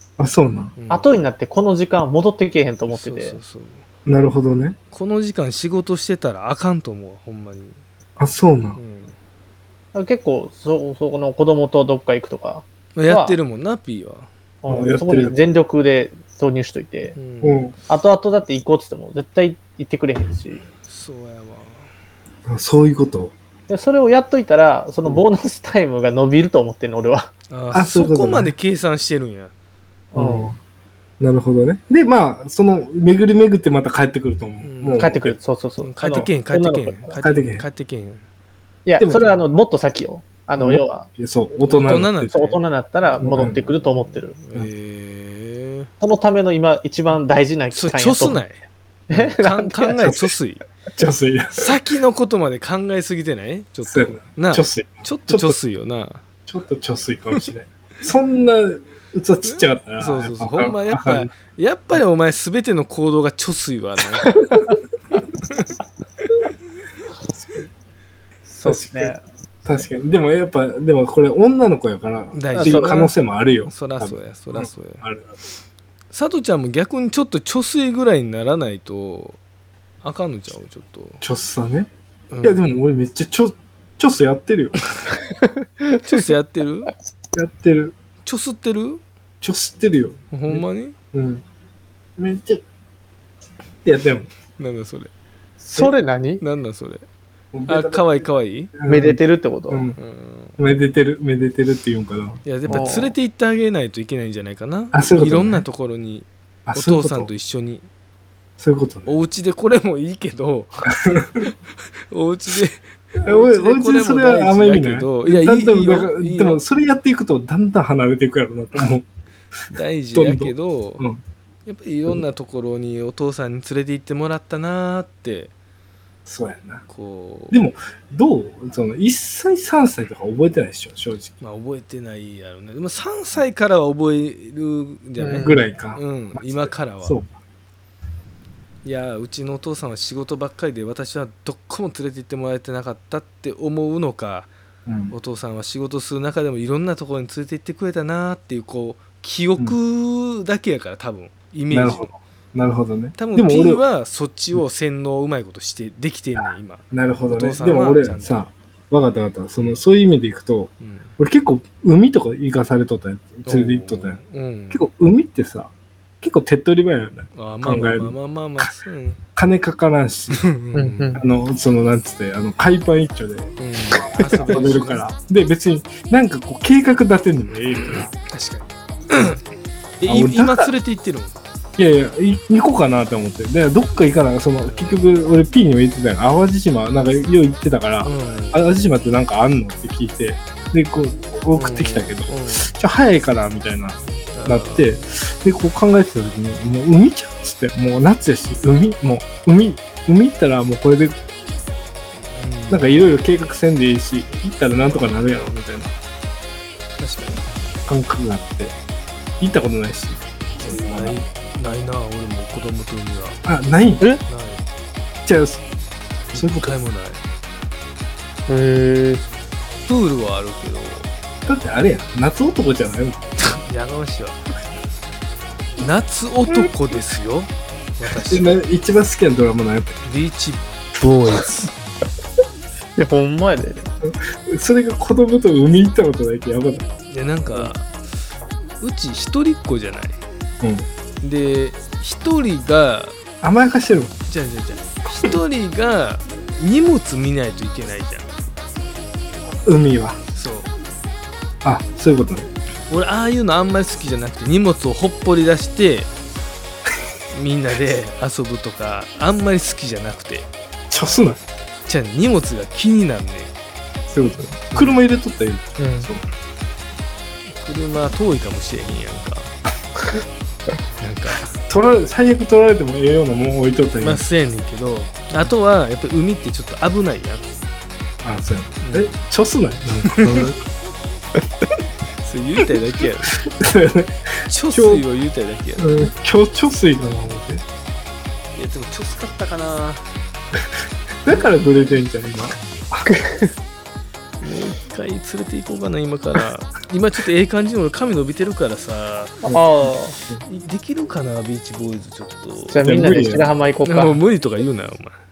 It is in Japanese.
あ、そうなん。うん後になってこの時間戻ってけえへんと思ってて。そうそうそうなるほどね。この時間仕事してたらあかんと思うほんまに、あ、そうな。うんん結構、そ、そこの子供とどっか行くとか、まあ、やってるもんな P は、あやっうんてるそこに全力で投入しといてう、んうん。後々だって行こうって言っても絶対行ってくれへんし、そうやわあそういうこと。でそれをやっといたら、そのボーナスタイムが伸びると思ってんの、俺は。ああそういそうことねこまで計算してるんやうん。なるほどね。で、まあ、その、巡り巡ってまた帰ってくると思う。うんもう帰ってくる。。そうそうそう。帰ってけん帰ってけんあの女の子帰ってけん帰ってけんいやで、もそれはあの、もっと先よ。あうの、ん要は、いやそう、大人大人なんですそう大人になったら戻ってくると思ってる。うんえそのための今、一番大事なー、そ期れ間ちょやすと。ないかん考え貯水ちょすいや。先のことまで考えすぎてないちょっそうとやなちょすい。ちょっとちょすいよな。ちょっとちょすいかもしれない。そんな、器ちっちゃかったな。そうそうそう。やっぱほんまやっあかぱん、やっぱりお前すべての行動が貯水はね。 そうですね。確かに。でもやっぱ、でもこれ女の子やから、って大事いう可能性もあるよ。そらそうや、そらそうや。ある。佐藤ちゃんも逆にちょっと貯水ぐらいにならないと、あかんのちゃうちょっと。ちょっさね。うんいや、でも俺めっちゃちょ、ちょっさやってるよ。チョスやってるやってる。チョスってるちょすってるよ。ほんまにうん。めっちゃ、いや、でも、なんだそれ。それ何なんだそれ。あ、かわわいいかわいいめでてるってこと、うん。うん。めでてる、めでてるって言うんかな。いや、やっぱ連れて行ってあげないといけないんじゃないかな。あそういうことねろんなところに、あ、おそういうこ父さんとと。一緒に。そういうことね。お家でこれもいい けど、お家で。えおいおうちでそれはあんま意味ない。いや、いだんいだんいいだからよいいでよも、。それやっていくと、だんだん離れていくやろなと思う。大事やけどど、んどんうんやっぱりいろんなところにお父さんに連れて行ってもらったなーって、そうやな。こう、でも、どうその、1歳、3歳とか覚えてないでしょ、正直。まあ覚えてないやろうね。でも3歳からは覚えるんじゃない、うんぐらいか。うん、今からは。そう。いやーうちのお父さんは仕事ばっかりで私はどっこも連れて行ってもらえてなかったって思うのかうんお父さんは仕事する中でもいろんなところに連れて行ってくれたなーっていうこう記憶だけやから多分イメなーるジほのど。なるほどね。多で分も P 俺、はそっちを洗脳うまいことしてできてんねん今、なるほどおね。父さんでも俺はちゃんとさ、わかったわかった。その、そういう意味でいくと、うん、俺結構、海とか行かされとったやん連れて行っとったやん。うん結構、海ってさ、結構手っ取り早いよね。あーまあ考まえあるまあまあまあまあそううん金かからん し、うんううんんううんんあの、その、なんつって、あの、海パン一丁で。遊べ食べるから。で、別になんかこう計画立てんのもええから。確かにえあい俺今連れて行ってるのいやいや、い行こうかなと思って。だからどっか行かなその、結局俺 P にも言ってたから、淡路島、なんかよう行ってたから、うん淡路島ってなんかあんのって聞いて、で、こう、送ってきたけど、うんちょ、早いかなみたいな、なって、で、こう考えてた時に、もう海ちゃんっつって、もう夏やし、海、もう、海、海行ったらもうこれで、うんなんかいろいろ計画せんでいいし、行ったらなんとかなるやろ、みたいな確か感に覚があって、行ったことないし。ないないな俺も子供とにはあ、ないないじゃあ、そそういうこと一回もないへえ。プールはあるけどだってあれやん、夏男じゃないのやがましいわ夏男ですよ私今一番好きなドラマなんやっビーチボーイズいや、ほんまやで。たそれが子供と海行ったことないけどやばかっ でなんかうち一人っ子じゃない、で一人がた。甘やかしてるもん。じゃあじゃあじゃあ一人が荷物見ないといけないじゃ海は。んそうあ、そういうことね。俺ああいうのあんまり好きじゃなくて荷物をほっぽり出してみんなで遊ぶとかあんまり好きじゃなくてちょすな。じゃあ荷物が気になんねそういうことね。車入れとったらいい。うん。そう車遠いかもしれへんやんかなんか取られ最悪取られてもええようなもん置いとったらいい。まあそうやねんけどあとはやっぱり海ってちょっと危ないやんあ、そうや。え、ちょすな。そう言いたいだけやろそうやね。貯水を言いたいだけやろうん、 今日ちょすいかな思って。いやでも貯水かったかなだからブレてんじゃん、今。一回連れて行こうかな今から今ちょっとええ感じの髪伸びてるからさああ。できるかなビーチボーイズちょっとじゃあみんなで白浜行こうもうか。無理とか言うなよお前